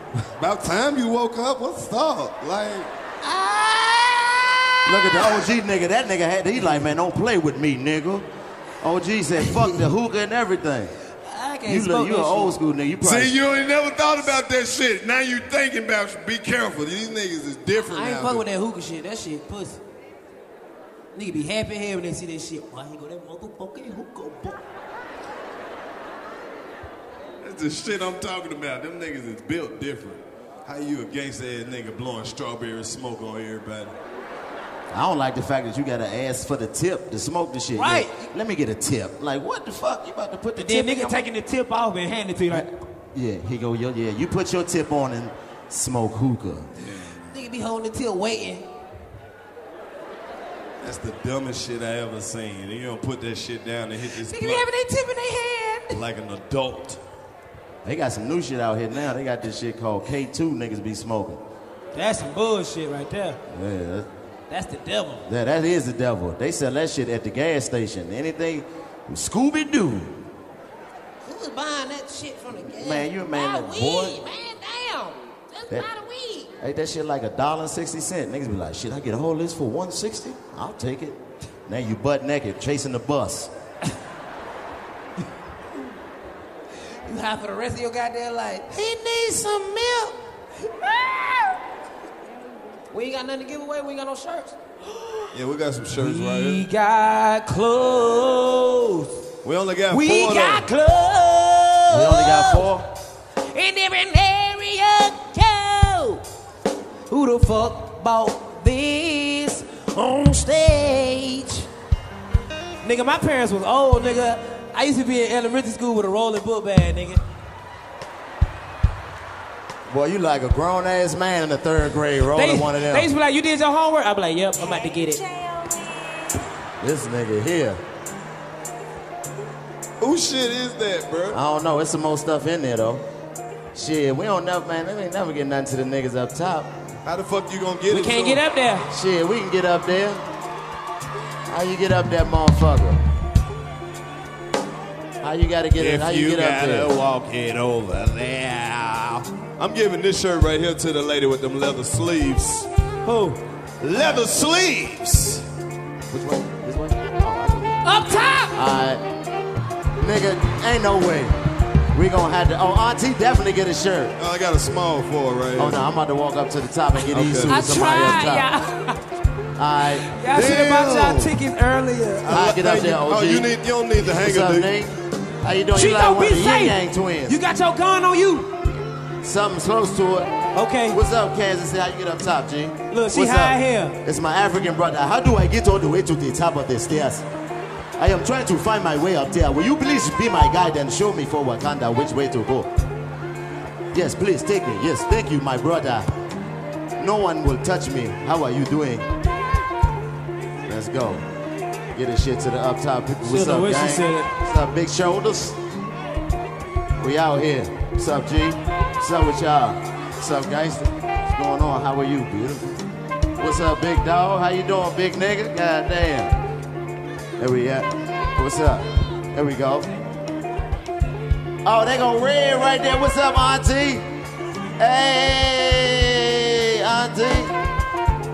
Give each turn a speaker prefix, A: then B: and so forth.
A: About time you woke up. What's up? Like.
B: Look at the OG nigga. That nigga had he like, man, don't play with me, nigga. OG said, fuck the hookah and everything.
C: I
B: You look, you an old school nigga. You probably
A: See, you ain't never thought about that shit. Now you thinking about. Be careful. These niggas is different.
C: I ain't
A: out
C: fuck
A: here.
C: with that hookah shit. That shit pussy. Nigga be happy here when they see that shit. Why he go that motherfucking hookah? boy?
A: That's the shit I'm talking about. Them niggas is built different. How you a gangsta ass nigga blowing strawberry smoke on everybody?
B: I don't like the fact that you gotta ask for the tip to smoke the shit.
C: Right.
B: Like, let me get a tip. Like what the fuck? You about to put the
C: Then
B: tip?
C: nigga taking the tip off and handing it to you like.
B: Yeah, he go, yo, yeah. You put your tip on and smoke hookah.
C: Nigga be holding the till waiting.
A: That's the dumbest shit I ever seen. You don't put that shit down and hit this
C: Nigga be having their tip in their hand.
A: blunt like an adult.
B: They got some new shit out here now. They got this shit called K2 niggas be smoking.
C: That's some bullshit right there.
B: Yeah, that's-
C: That's the devil.
B: that, that is the devil. They sell that shit at the gas station. Anything Scooby Doo.
C: Who was buying that shit from the gas?
B: Man, you a man,
C: Buy
B: look,
C: weed,
B: boy.
C: man, damn. That's
B: That-
C: not a weed.
B: Ain't that shit like a dollar and sixty cent? Niggas be like, shit, I get a whole list for one sixty? I'll take it. Now you butt naked chasing the bus.
C: You high for the rest of your goddamn life. He needs some milk. we ain't got nothing to give away. We ain't got no shirts.
A: Yeah, we got some shirts right
C: We
A: here.
C: got clothes.
A: We only got
C: We
A: four
C: got
A: of them.
C: clothes.
A: four.
C: in every area code. Who the fuck bought this on stage? Nigga, my parents was old, nigga. I used to be in elementary school with a rolling book bag, nigga.
B: Boy, you like a grown ass man in the third grade rolling
C: they,
B: one of them.
C: they used to be like, you did your homework? i be like, yep, I'm about to get it.
B: This nigga here.
A: Who shit is that, bro?
B: I don't know. It's some more stuff in there though. Shit, we don't never man, we ain't never get nothing to the niggas up top.
A: How the fuck you gonna get
C: We
A: it?
C: can't
A: to
C: get up there.
B: Shit, we can get up there. How you get up there, motherfucker? How you gotta get it?
A: If
B: How you,
A: you,
B: get up
A: gotta
B: there?
A: walk it over there. I'm giving this shirt right here to the lady with them leather sleeves.
C: Who?
A: Leather sleeves.
B: Which one? This one?
C: Up top!
B: Alright. Uh, Nigga, ain't no way. We gonna have to. Oh, Auntie definitely get a shirt.
A: Oh, I got a small for right
B: Oh no, I'm about to walk up to the top and get
A: Okay.
B: these
A: I
B: suits. Somebody up
C: tried,
B: top. Alright.
C: Y'all should have bought y'all
B: Damn.
C: tickets earlier.
B: Alright, get up there, OG.
A: Oh, you need you don't need the
B: What's
A: hanger,
B: up,
A: dude.
B: Nate? How you doing? you
C: Chico,
B: like one
C: be
B: of the Yin
C: safe.
B: Yang twins.
C: You got your gun on you.
B: Something's close to it.
C: Okay.
B: What's up, Kansas? How you get up top, G?
C: Look, she
B: What's
C: high
B: up?
C: here.
B: It's my African brother. How do I get all the way to the top of the stairs? I am trying to find my way up there. Will you please be my guide and show me for Wakanda which way to go? Yes, please take me. Yes, thank you, my brother. No one will touch me. How are you doing? Let's go. Get this shit to the up top. people. What's
C: Should've
B: up, gang?
C: wished she said it.
B: What's up, big shoulders? We out here. What's up, G? What's up with y'all? What's up, gangster? What's going on? How are you, beautiful? What's up, big dog? How you doing, big nigga? God damn. There we at. What's up? There we go. Oh, they go red right there. What's up, auntie? Hey, auntie.